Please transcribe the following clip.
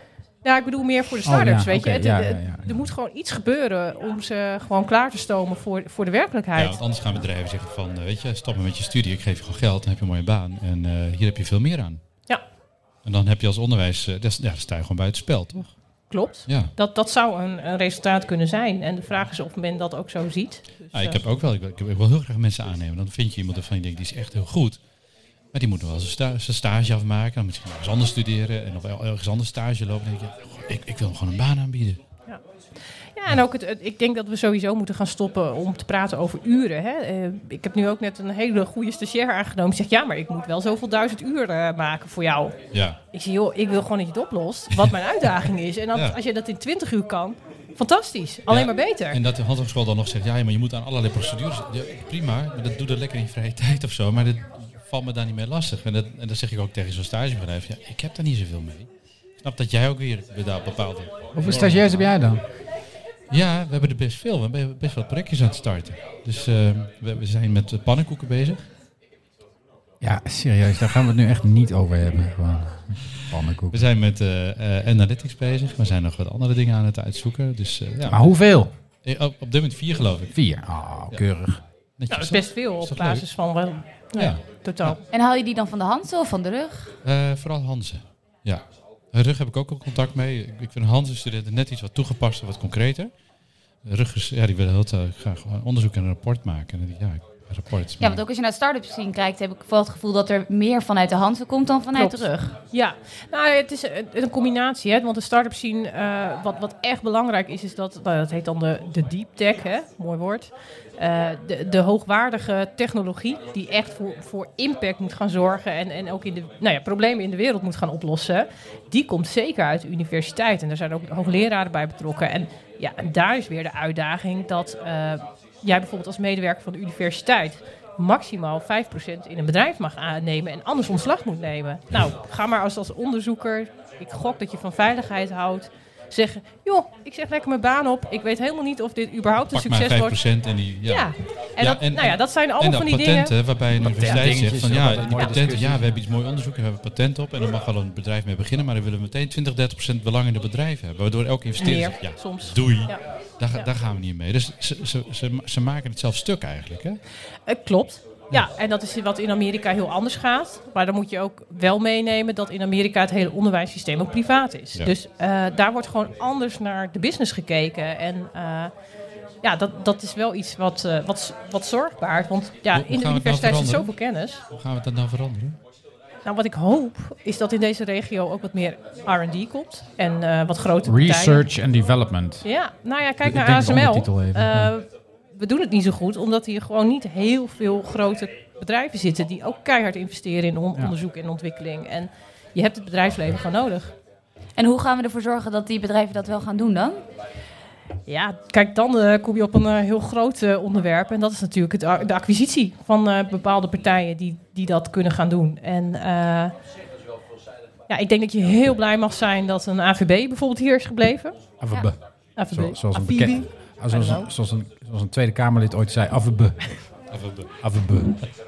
Nou, ik bedoel meer voor de start-ups, Oh, ja, weet oké, je. Het- ja, het- ja, ja, ja. Er moet gewoon iets gebeuren om ze gewoon klaar te stomen voor, voor de Ja, werkelijkheid. want anders gaan bedrijven zeggen van, eh, weet je, stop maar met je studie, ik geef je gewoon geld, dan heb je een mooie baan. En eh, hier heb je veel meer aan. Ja. En dan heb je als onderwijs, eh, dat is- ja, dan sta je gewoon buiten spel, toch? Klopt. Ja. Dat, dat zou een, een resultaat kunnen zijn. En de vraag is of men dat ook zo ziet. Dus, Ja, Ah, ik eh, heb ook wel, ik wil, ik wil heel graag mensen aannemen. Dan vind je iemand waarvan je denkt, die is echt heel goed. Maar die moet nog wel zijn, sta- zijn stage afmaken. Dan misschien ergens anders studeren. En nog wel ergens anders stage lopen. Dan denk je, "Goh, ik, ik wil hem gewoon een baan aanbieden. Ja, en ook het, het- ik denk dat we sowieso moeten gaan stoppen om te praten over uren. Hè? Eh, ik heb nu ook net een hele goede stagiair aangenomen. Die zegt, ja, maar ik moet wel zoveel duizend uur eh, maken voor jou. Ja. Ik zeg, joh, ik wil gewoon dat je het oplost. Wat mijn uitdaging is. En dan, Ja. als je dat in 20 uur kan, fantastisch. Alleen Ja, maar beter. En dat de handelschool dan nog zegt, ja, maar je moet aan allerlei procedures. Ja, prima, maar dat doe dat lekker in je vrije tijd of zo. Maar dat valt me daar niet mee lastig. En dat, en dat zeg ik ook tegen zo'n stagebedrijf. Ja, ik heb daar niet zoveel mee. Ik snap dat jij ook weer bepaalt. bepaalde... Hoeveel stagiairs heb jij dan? Ja, we hebben er best veel. We hebben best wel projectjes aan het starten. Dus eh, we, we zijn met eh, pannenkoeken bezig. Ja, serieus, daar gaan we het nu echt niet over hebben. Gewoon pannenkoek. We zijn met eh, eh, analytics bezig. We zijn nog wat andere dingen aan het uitzoeken. Dus eh, ja, Maar hoeveel? Eh, op, op dit moment vier geloof ik. Vier. Ah, keurig. Netjes, Nou, dat is hè? best veel is op dat basis van wel, Ja. totaal. En haal je die dan van de hand of van de rug? Eh, vooral Hansen. Ja. Rug heb ik ook al contact mee. Ik- Ik vind Hansen studenten net iets wat toegepaster, wat concreter. Rug is, ja, die willen heel eh, graag onderzoek en een rapport maken. En dan denk ik, Ja, rapport. Ja, want ook als je naar start-up zien kijkt, heb ik vooral het gevoel dat er meer vanuit de hand komt dan vanuit Klopt. de rug. Ja, nou, het is een, een combinatie. Hè? Want de start-up scene, eh, wat, wat echt belangrijk is, is dat, nou, dat heet dan de, de deep tech, hè? mooi woord. Eh, de, de hoogwaardige technologie die echt voor, voor impact moet gaan zorgen en, en ook in de, nou ja, problemen in de wereld moet gaan oplossen. Die komt zeker uit de universiteit en daar zijn ook hoogleraren bij betrokken. En ja, en daar is weer de uitdaging dat eh, jij bijvoorbeeld als medewerker van de universiteit maximaal 5% in een bedrijf mag aannemen en anders ontslag moet nemen. Nou, ga maar als, als onderzoeker, ik gok dat je van veiligheid houdt, zeggen, joh, ik zeg lekker mijn baan op, ik weet helemaal niet of dit überhaupt een Pak maar 5% succes wordt. en die... Ja. Ja, en, Ja, dat, en- nou ja, dat zijn allemaal en dan van die patenten, dingen. waarbij een universiteit zegt dingetjes, van ja, ja, dat die is mooie patenten, discussie. ja, we hebben iets mooi onderzoek, we hebben een patent op en dan mag wel een bedrijf mee beginnen, maar dan willen we meteen 20, 30 procent belang in het bedrijf hebben, waardoor elke investeerder Meer, zegt, ja, soms. doei, Ja. Daar, ga- daar gaan we niet mee. Dus ze, ze, ze, ze maken het zelf stuk eigenlijk, hè? Eh, klopt. Ja, en dat is wat in Amerika heel anders gaat. Maar dan moet je ook wel meenemen dat in Amerika het hele onderwijssysteem ook privaat is. Ja. Dus eh, daar wordt gewoon anders naar de business gekeken. En eh, ja, dat, dat is wel iets wat, eh, wat, wat zorgbaart. Want ja, Hoe- hoe in de gaan we het nou universiteit zit veranderen? zoveel kennis. Hoe gaan we dat nou veranderen? Nou, wat ik hoop is dat in deze regio ook wat meer R&D komt. En eh, wat grotere partijen. Research and Development. Ja, nou ja, kijk Ik naar denk de ASML. ondertitel even, Eh, ja. We doen het niet zo goed, omdat hier gewoon niet heel veel grote bedrijven zitten die ook keihard investeren in on- Ja. onderzoek en ontwikkeling. En je hebt het bedrijfsleven gewoon nodig. En hoe gaan we ervoor zorgen dat die bedrijven dat wel gaan doen dan? Ja, kijk, dan eh, kom je op een eh, heel groot eh, onderwerp. En dat is natuurlijk het, a- de acquisitie van eh, bepaalde partijen die, die dat kunnen gaan doen. En eh, ja, ik denk dat je heel blij mag zijn dat een AVB bijvoorbeeld hier is gebleven. AVB. AVB. Zo- zoals een AVB. bekend... ah, Zoals Hallo. een, zoals, een, zoals een Tweede Kamerlid ooit zei, AVB. AVB. Nou